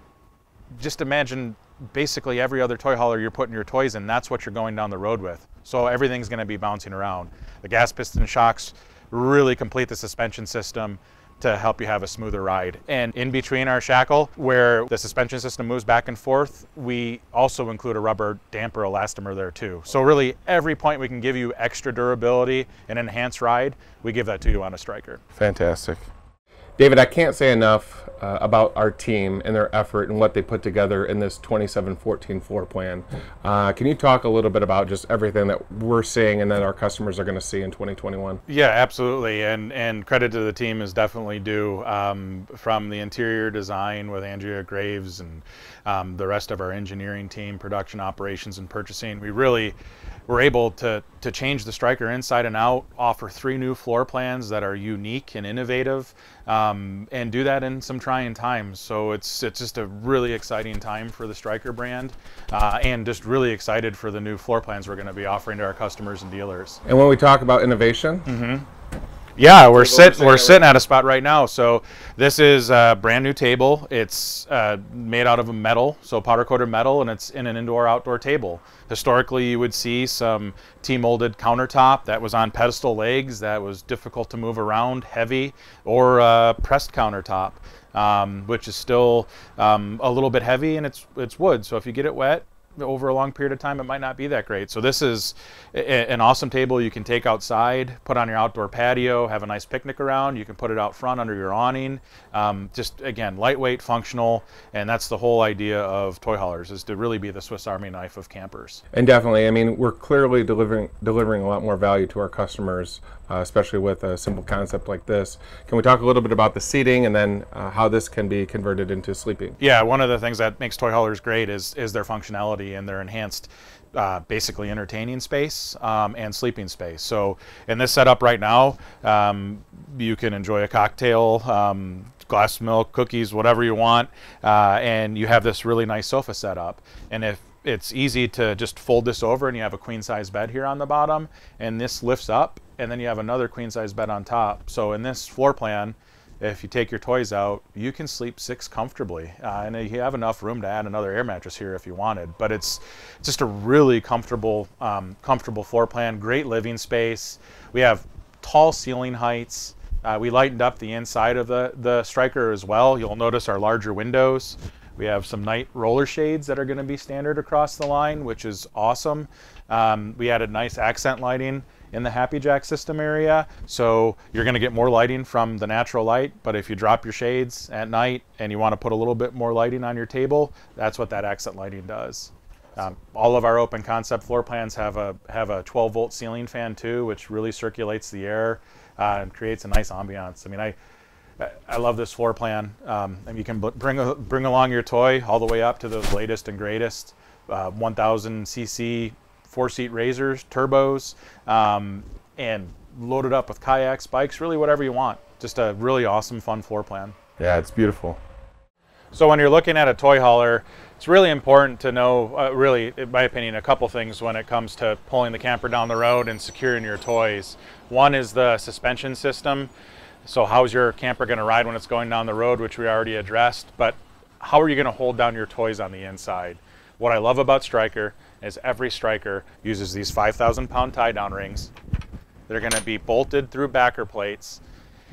Just imagine basically every other toy hauler you're putting your toys in, that's what you're going down the road with. So everything's gonna be bouncing around. The gas piston shocks really complete the suspension system to help you have a smoother ride. And in between our shackle, where the suspension system moves back and forth, we also include a rubber damper elastomer there too. So really every point we can give you extra durability and enhanced ride, we give that to you on a Stryker. Fantastic. David, I can't say enough uh, about our team and their effort and what they put together in this 2714 floor plan. Uh, can you talk a little bit about just everything that we're seeing and that our customers are going to see in 2021? Yeah, absolutely. And and credit to the team is definitely due um, from the interior design with Andrea Graves and um, the rest of our engineering team, production operations and purchasing. We really were able to, to change the Stryker inside and out, offer three new floor plans that are unique and innovative, um, and do that in some trying times. So it's it's just a really exciting time for the Stryker brand, uh, and just really excited for the new floor plans we're going to be offering to our customers and dealers. And when we talk about innovation, mm -hmm. Yeah, we're sitting we're sitting at a spot right now. So this is a brand new table. It's uh, made out of a metal, so powder coated metal, and it's in an indoor outdoor table. Historically, you would see some T-molded countertop that was on pedestal legs that was difficult to move around, heavy, or uh, pressed countertop, um, which is still um, a little bit heavy and it's it's wood. So if you get it wet, over a long period of time, it might not be that great. So this is a, an awesome table you can take outside, put on your outdoor patio, have a nice picnic around. You can put it out front under your awning. Um, just again, lightweight, functional, and that's the whole idea of toy haulers is to really be the Swiss Army knife of campers. And definitely, I mean, we're clearly delivering delivering a lot more value to our customers, uh, especially with a simple concept like this. Can we talk a little bit about the seating and then uh, how this can be converted into sleeping? Yeah, one of the things that makes toy haulers great is is their functionality and their enhanced uh, basically entertaining space um, and sleeping space. So in this setup right now, um, you can enjoy a cocktail, um, glass milk, cookies, whatever you want, uh, and you have this really nice sofa set up. And if it's easy to just fold this over and you have a queen size bed here on the bottom and this lifts up and then you have another queen size bed on top. So in this floor plan, if you take your toys out, you can sleep six comfortably. Uh, and you have enough room to add another air mattress here if you wanted. But it's just a really comfortable, um, comfortable floor plan, great living space. We have tall ceiling heights. Uh, we lightened up the inside of the, the Stryker as well. You'll notice our larger windows. We have some night roller shades that are going to be standard across the line, which is awesome. Um, we added nice accent lighting in the HappiJac system area. So you're going to get more lighting from the natural light, but if you drop your shades at night and you want to put a little bit more lighting on your table, that's what that accent lighting does. Um, all of our open concept floor plans have a have a 12 volt ceiling fan too, which really circulates the air uh, and creates a nice ambiance. I mean, I I love this floor plan. Um, and you can bring a, bring along your toy all the way up to the latest and greatest uh, 1,000 cc four seat razors, turbos, um, and loaded up with kayaks, bikes, really whatever you want. Just a really awesome, fun floor plan. Yeah, it's beautiful. So when you're looking at a toy hauler, it's really important to know, uh, really, in my opinion, a couple things when it comes to pulling the camper down the road and securing your toys. One is the suspension system. So how's your camper going to ride when it's going down the road, which we already addressed, but how are you going to hold down your toys on the inside? What I love about Stryker is every Stryker uses these 5,000 pound tie down rings. They're going to be bolted through backer plates.